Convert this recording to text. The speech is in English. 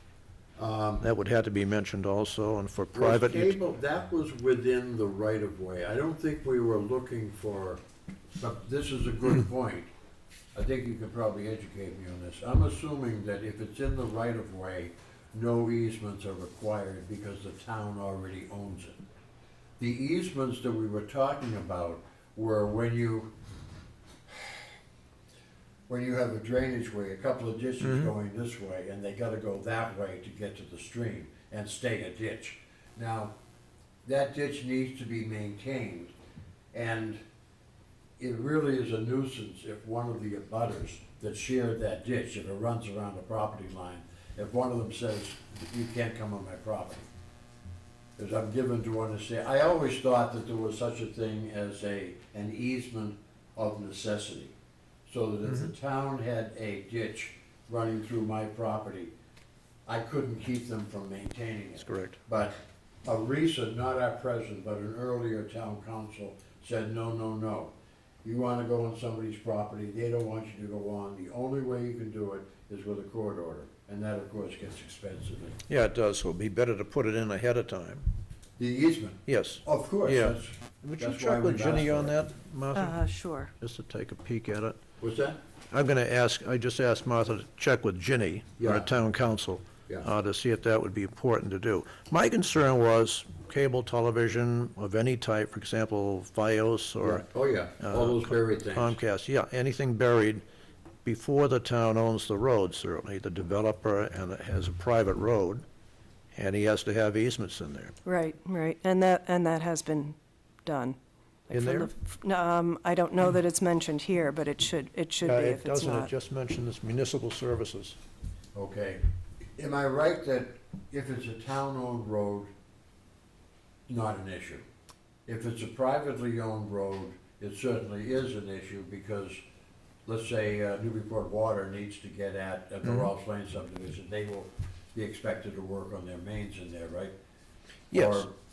Um. That would have to be mentioned also, and for private. ut- cable, that was within the right of way. I don't think we were looking for, but this is a good point. I think you could probably educate me on this. I'm assuming that if it's in the right of way, no easements are required because the town already owns it. The easements that we were talking about were when you, when you have a drainage way, a couple of Mm-hmm. ditches going this way, and they gotta go that way to get to the stream and stay a ditch. Now, that ditch needs to be maintained, and it really is a nuisance if one of the abutters that shared that ditch, if it runs around the property line, if one of them says, you can't come on my property. Because I'm given to understand, I always thought that there was such a thing as a, an easement of necessity. So that if the town had a ditch running through my property, I couldn't keep them from maintaining it. That's correct. But a recent, not our present, but an earlier town council said, no, no, no. You wanna go on somebody's property, they don't want you to go on, the only way you can do it is with a court order. And that, of course, gets expensive. Yeah, it does, so it'd be better to put it in ahead of time. The easement, Yes. of course, Yeah. that's, Would you That's why check with we've asked Ginny for on it. that, Martha? Uh, sure. Just to take a peek at it. what's that? I'm going to ask, I just asked Martha to check with Ginny, Yeah. our town council, Yeah. uh, to see if that would be important to do. My concern was cable television of any type, for example, Vios or Oh, yeah, all those buried things. Comcast, yeah, anything buried before the town owns the road, certainly, the developer, and it has a private road, and he has to have easements in there. Right, right. And that, and that has been done. Like In from there? the- no, Um, I don't know that it's mentioned here, but it should, it should be Uh, if it's Doesn't it not. just mention this municipal services? Okay, am I right that if it's a town-owned road, not an issue? If it's a privately owned road, it certainly is an issue because, let's say, uh, Newburyport Water needs to get at, at the Ross Lane subdivision, they will be expected to work on their mains in there, right? Yes, Or-